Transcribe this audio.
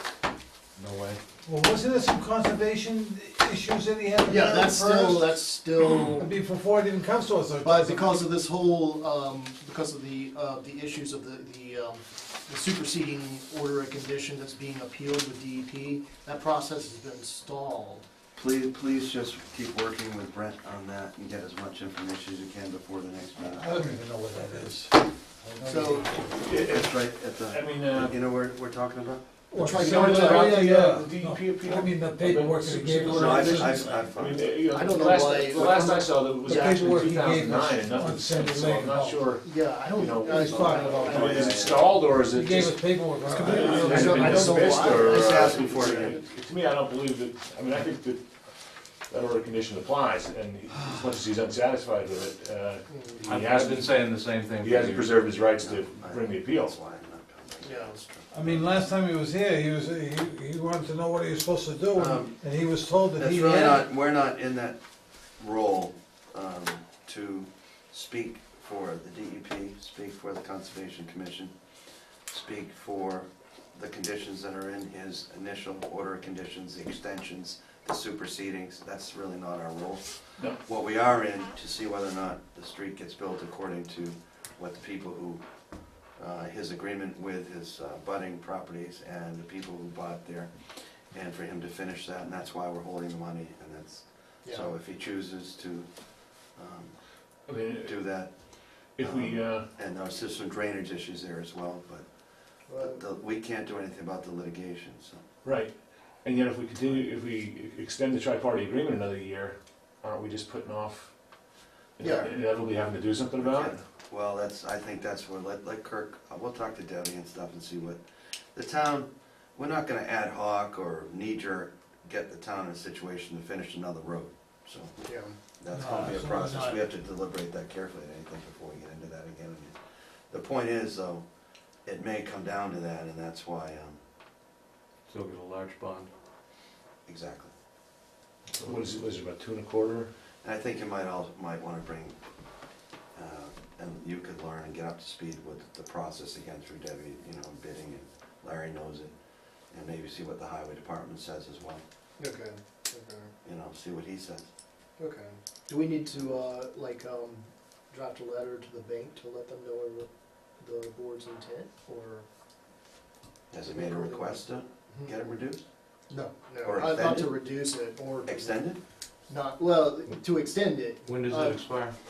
No way. Well, wasn't there some conservation issues that he had? to Yeah, handle that's still, first? that's still, Before it even comes to us, so. it but doesn't- because of this whole, um, because of the, uh, the issues of the, the, um, the superseding order of condition that's being appealed with DEP, that process has been stalled. Please, please just keep working with Brent on that and get as much information as you can before the next meeting. I don't even know what that is. So, It's right at I the, mean, uh, you know where we're talking about? What, Try so going the- to- oh, yeah, yeah. The No, DEP appeal? I mean, the paperwork that he gave No, I, us. I, I I mean, found uh, it. you know, I don't the know last, why- the last I saw that was The back in paperwork he two gave us thousand nine and on nothing, Sunday so I'm not night. sure, yeah, I you don't, know. I, It's fine, I- you know, I- is it stalled or is He it gave just? us paperwork. on it. completely I don't I has it don't- been I don't know dismissed, why. or, Just uh, asking for it again. To me, I don't believe that, I mean, I think that that order of condition applies and he- as much as he's unsatisfied with it, Mm, uh, he I've I've been hasn't, saying the same thing he for hasn't years. preserved his rights to bring the That's appeals. why I'm not coming. Yeah. I mean, last time he was here, he was, he, he wanted to know what he was supposed to do, and Um, and he was told that That's he really had. not, we're not in that role, um, to speak for the DEP, speak for the Conservation Commission, speak for the conditions that are in his initial order of conditions, the extensions, the supersedings, that's really not our role. No. What we are in, to see whether or not the street gets built according to what the people who, uh, his agreement with his uh, budding properties and the people who bought there, and for him to finish that, and that's why we're holding the money, and that's, Yeah. so if he chooses to, um, I mean, do that, if we, uh, and there's just some drainage issues there as well, but Well, the- we can't do anything about the litigation, so. Right, and yet if we continue, if we extend the tri-party agreement another year, aren't we just putting off? Yeah. Inevitably having to do something about it? Well, that's, I think that's where, let, let Kirk, uh, we'll talk to Debbie and stuff and see what, the town, we're not gonna ad hoc or knee jerk get the town in a situation to finish another road, so yeah. that's No, gonna be a absolutely process, not. we have to deliberate that carefully, I think, before we get into that again. And The point is, though, it may come down to that, and that's why, um, Still get a large bond. exactly. What is it, was it about two and a quarter? And I think you might all, might wanna bring, uh, and you could learn and get up to speed with the process again through Debbie, you know, bidding, and Larry knows it. And maybe see what the highway department says as well, Okay, okay, you know, see what he says. okay. Do we need to, uh, like, um, draft a letter to the bank to let them know our- the board's intent, or? Has he made a request to get it reduced, No, no, Mm-hmm. Or I thought to extended? reduce it, or. extended? Not, well, to extend it, When does Uh, it expire?